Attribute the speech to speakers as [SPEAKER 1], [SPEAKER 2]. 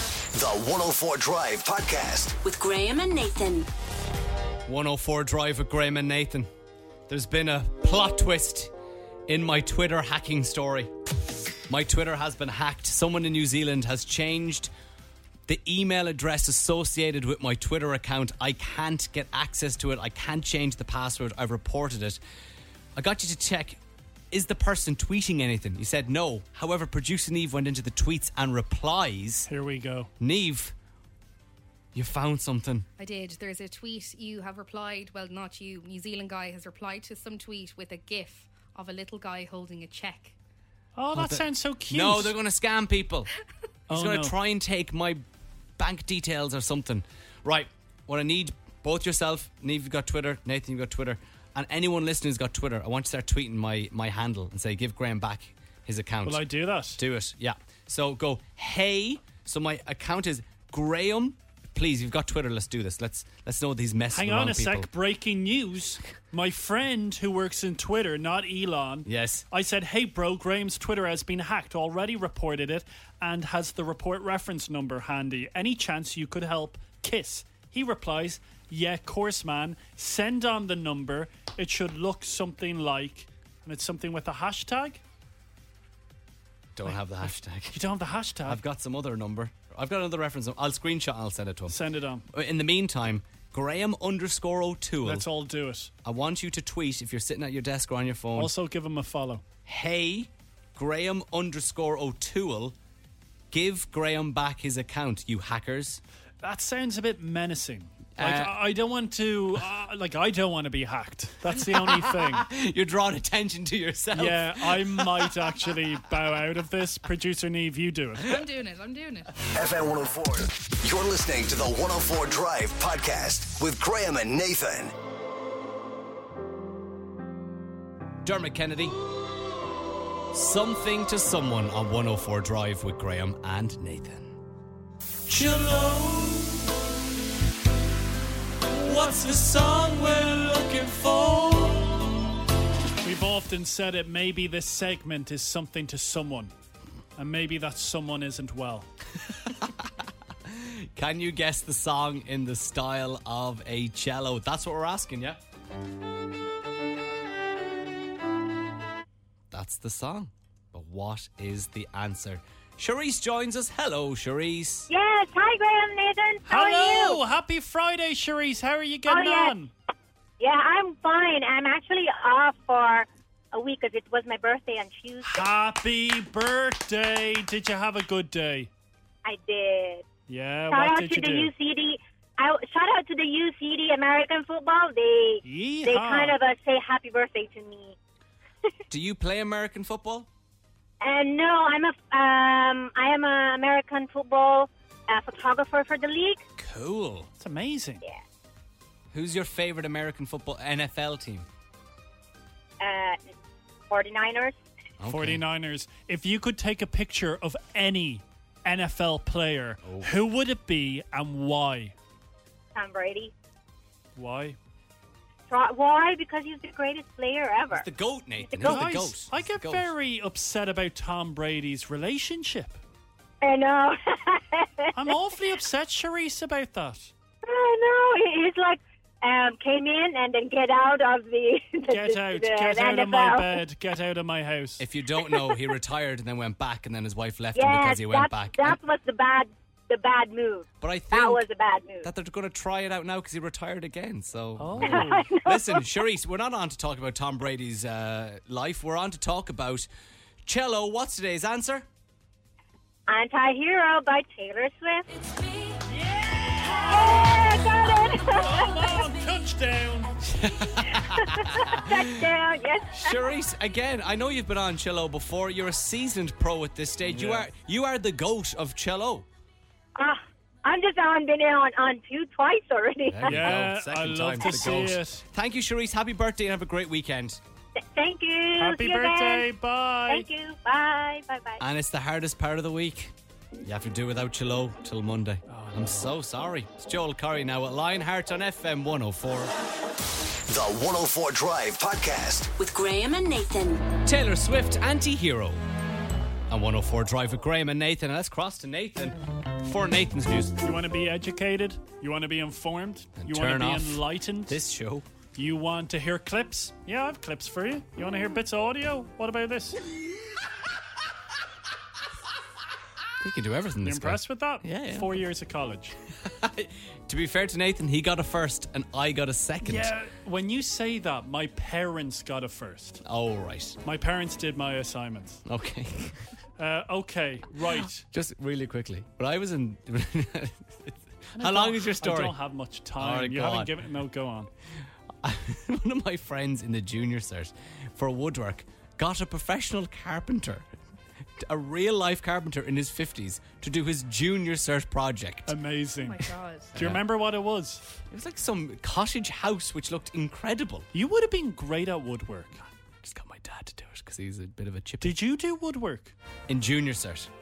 [SPEAKER 1] The 104 Drive Podcast.
[SPEAKER 2] With Graham and Nathan.
[SPEAKER 3] 104 Drive with Graham and Nathan. There's been a plot twist in my Twitter hacking story. My Twitter has been hacked. Someone in New Zealand has changed the email address associated with my Twitter account. I can't get access to it. I can't change the password. I've reported it. I got you to check is the person tweeting anything? He said no. However, producer Neve went into the tweets and replies.
[SPEAKER 4] Here we go.
[SPEAKER 3] Neve, you found something.
[SPEAKER 5] I did. There's a tweet you have replied. Well, not you. New Zealand guy has replied to some tweet with a gif of a little guy holding a check.
[SPEAKER 4] Oh, that sounds so cute.
[SPEAKER 3] No, they're going to scam people. He's
[SPEAKER 4] Oh,
[SPEAKER 3] going to
[SPEAKER 4] no.
[SPEAKER 3] try and take my bank details or something. Right. What I need, both yourself, Neve, you've got Twitter, Nathan, you've got Twitter, and anyone listening who's got Twitter, I want you to start tweeting my, my handle and say, give Graham back his account.
[SPEAKER 4] Will I do that?
[SPEAKER 3] Do it. Yeah. So go, hey. So my account is Graham. Please, you've got Twitter. Let's do this. Let's let's know these messing
[SPEAKER 4] Hang
[SPEAKER 3] around
[SPEAKER 4] on a
[SPEAKER 3] people.
[SPEAKER 4] sec. Breaking news. My friend who works in Twitter, not Elon.
[SPEAKER 3] Yes.
[SPEAKER 4] I said, hey, bro, Graham's Twitter has been hacked. Already reported it and has the report reference number handy. Any chance you could help? Kiss. He replies, yeah, course, man. Send on the number. It should look something like. And it's something with a hashtag?
[SPEAKER 3] Don't have the hashtag.
[SPEAKER 4] You don't have the hashtag?
[SPEAKER 3] I've got some other number. I've got another reference. I'll screenshot and I'll send it to him.
[SPEAKER 4] Send it on.
[SPEAKER 3] Uh, In the meantime, Graham underscore O'Toole.
[SPEAKER 4] Let's all do it.
[SPEAKER 3] I want you to tweet if you're sitting at your desk or on your phone.
[SPEAKER 4] Also, give him a follow.
[SPEAKER 3] hey, Graham underscore O'Toole, give Graham back his account, you hackers.
[SPEAKER 4] That sounds a bit menacing. Like
[SPEAKER 3] Uh,
[SPEAKER 4] I I don't want to, uh, like I don't want to be hacked. That's the only thing.
[SPEAKER 3] You're drawing attention to yourself.
[SPEAKER 4] Yeah, I might actually bow out of this. Producer Neve, you do it.
[SPEAKER 5] I'm doing it. I'm doing it.
[SPEAKER 1] FM 104. You're listening to the 104 Drive Podcast with Graham and Nathan.
[SPEAKER 3] Dermot Kennedy. Something to someone on 104 Drive with Graham and Nathan. What's the song we're looking for?
[SPEAKER 4] We've often said it. Maybe this segment is something to someone, and maybe that someone isn't well.
[SPEAKER 3] Can you guess the song in the style of a cello? That's what we're asking, yeah? That's the song. But what is the answer? Cherise joins us. Hello, Cherise.
[SPEAKER 6] Yes, hi Graham, Nathan. How are
[SPEAKER 4] Hello,
[SPEAKER 6] you?
[SPEAKER 4] happy Friday, Cherise. How are you getting
[SPEAKER 6] Oh, yeah.
[SPEAKER 4] on?
[SPEAKER 6] Yeah, I'm fine. I'm actually off for a week because it was my birthday on Tuesday.
[SPEAKER 4] Happy birthday! Did you have a good day?
[SPEAKER 6] I did.
[SPEAKER 4] Yeah,
[SPEAKER 6] Shout
[SPEAKER 4] what
[SPEAKER 6] out
[SPEAKER 4] did
[SPEAKER 6] to
[SPEAKER 4] you
[SPEAKER 6] the
[SPEAKER 4] do?
[SPEAKER 6] UCD. I, shout out to the UCD American football. They they
[SPEAKER 4] Yeehaw.
[SPEAKER 6] kind of uh, say happy birthday to me.
[SPEAKER 3] Do you play American football?
[SPEAKER 6] And no, I'm a um I am a American football uh, photographer for the league.
[SPEAKER 3] Cool.
[SPEAKER 4] It's amazing.
[SPEAKER 3] Who's your favorite American football NFL team?
[SPEAKER 6] Uh, 49ers.
[SPEAKER 3] Okay.
[SPEAKER 4] 49ers. If you could take a picture of any NFL player,
[SPEAKER 3] Oh.
[SPEAKER 4] who would it be and why?
[SPEAKER 6] Tom Brady.
[SPEAKER 4] Why?
[SPEAKER 6] Tro- Why? Because he's the greatest player ever.
[SPEAKER 3] The goat, Nathan.
[SPEAKER 6] The
[SPEAKER 3] Who's
[SPEAKER 4] Guys,
[SPEAKER 3] the goat?
[SPEAKER 4] I
[SPEAKER 3] It's the
[SPEAKER 4] get
[SPEAKER 3] goat.
[SPEAKER 4] very upset about Tom Brady's relationship.
[SPEAKER 6] I know.
[SPEAKER 4] I'm awfully upset, Sharice, about that.
[SPEAKER 6] I know. He- He's like um, came in and then get out of the, the
[SPEAKER 4] Get
[SPEAKER 6] the-
[SPEAKER 4] out.
[SPEAKER 6] the
[SPEAKER 4] Get out of my
[SPEAKER 6] NFL.
[SPEAKER 4] bed. Get out of my house.
[SPEAKER 3] If you don't know, he retired and then went back, and then his wife left him
[SPEAKER 6] Yeah,
[SPEAKER 3] because he went
[SPEAKER 6] that,
[SPEAKER 3] back.
[SPEAKER 6] That
[SPEAKER 3] And-
[SPEAKER 6] was the bad, the bad move.
[SPEAKER 3] but I think
[SPEAKER 6] That was a bad move.
[SPEAKER 3] that they're going to try it out now because he retired again. So,
[SPEAKER 4] Oh.
[SPEAKER 3] listen, Sharice, we're not on to talk about Tom Brady's uh, life. We're on to talk about cello. What's today's answer?
[SPEAKER 6] Anti-hero by Taylor Swift.
[SPEAKER 4] Come on, touchdown.
[SPEAKER 6] Touchdown! Yes.
[SPEAKER 3] Sharice, again, I know you've been on cello before. You're a seasoned pro at this stage. You
[SPEAKER 4] Yeah.
[SPEAKER 3] are you are the goat of cello.
[SPEAKER 6] Ah, I'm just on been on on two twice already.
[SPEAKER 3] There you
[SPEAKER 4] Yeah,
[SPEAKER 3] go. Second
[SPEAKER 4] I love
[SPEAKER 3] time
[SPEAKER 4] to
[SPEAKER 3] for the
[SPEAKER 4] see
[SPEAKER 3] goat.
[SPEAKER 4] it.
[SPEAKER 3] Thank you, Sharice. Happy birthday and have a great weekend.
[SPEAKER 6] Thank you.
[SPEAKER 4] Happy
[SPEAKER 6] See you
[SPEAKER 4] birthday.
[SPEAKER 6] Then.
[SPEAKER 4] Bye.
[SPEAKER 6] Thank you. Bye. Bye. Bye.
[SPEAKER 3] And it's the hardest part of the week. You have to do without Chilo till Monday.
[SPEAKER 4] Oh,
[SPEAKER 3] I'm so sorry. It's Joel Curry now at Lionheart on FM 104.
[SPEAKER 1] The 104 Drive Podcast.
[SPEAKER 2] With Graham and Nathan.
[SPEAKER 3] Taylor Swift, anti hero. And 104 Drive with Graham and Nathan. And let's cross to Nathan for Nathan's news.
[SPEAKER 4] You want to be educated? You want to be informed?
[SPEAKER 3] And
[SPEAKER 4] you want to
[SPEAKER 3] turn
[SPEAKER 4] be
[SPEAKER 3] off
[SPEAKER 4] enlightened?
[SPEAKER 3] This show.
[SPEAKER 4] You want to hear clips? Yeah, I have clips for you. You want to hear bits of audio? What about this?
[SPEAKER 3] He can do everything.
[SPEAKER 4] You're
[SPEAKER 3] this guy.
[SPEAKER 4] impressed with that?
[SPEAKER 3] Yeah, yeah.
[SPEAKER 4] Four years of college.
[SPEAKER 3] To be fair to Nathan, he got a first and I got a second.
[SPEAKER 4] Yeah. When you say that, my parents got it first.
[SPEAKER 3] All right.
[SPEAKER 4] My parents did my assignments.
[SPEAKER 3] Okay.
[SPEAKER 4] Uh, okay, right.
[SPEAKER 3] Just really quickly. But I was in. How long is your
[SPEAKER 4] I
[SPEAKER 3] story?
[SPEAKER 4] don't have much time.
[SPEAKER 3] All right,
[SPEAKER 4] you
[SPEAKER 3] go
[SPEAKER 4] haven't
[SPEAKER 3] on.
[SPEAKER 4] given. No, go on.
[SPEAKER 3] One of my friends in the junior cert for woodwork got a professional carpenter, a real life carpenter in his 50s, to do his junior cert project.
[SPEAKER 4] Amazing.
[SPEAKER 5] Oh my God.
[SPEAKER 4] Do you remember what it was?
[SPEAKER 3] it was like some cottage house which looked incredible.
[SPEAKER 4] You would have been great at woodwork.
[SPEAKER 3] Just got my dad to do it because he's a bit of a chip.
[SPEAKER 4] Did you do woodwork?
[SPEAKER 3] In junior cert.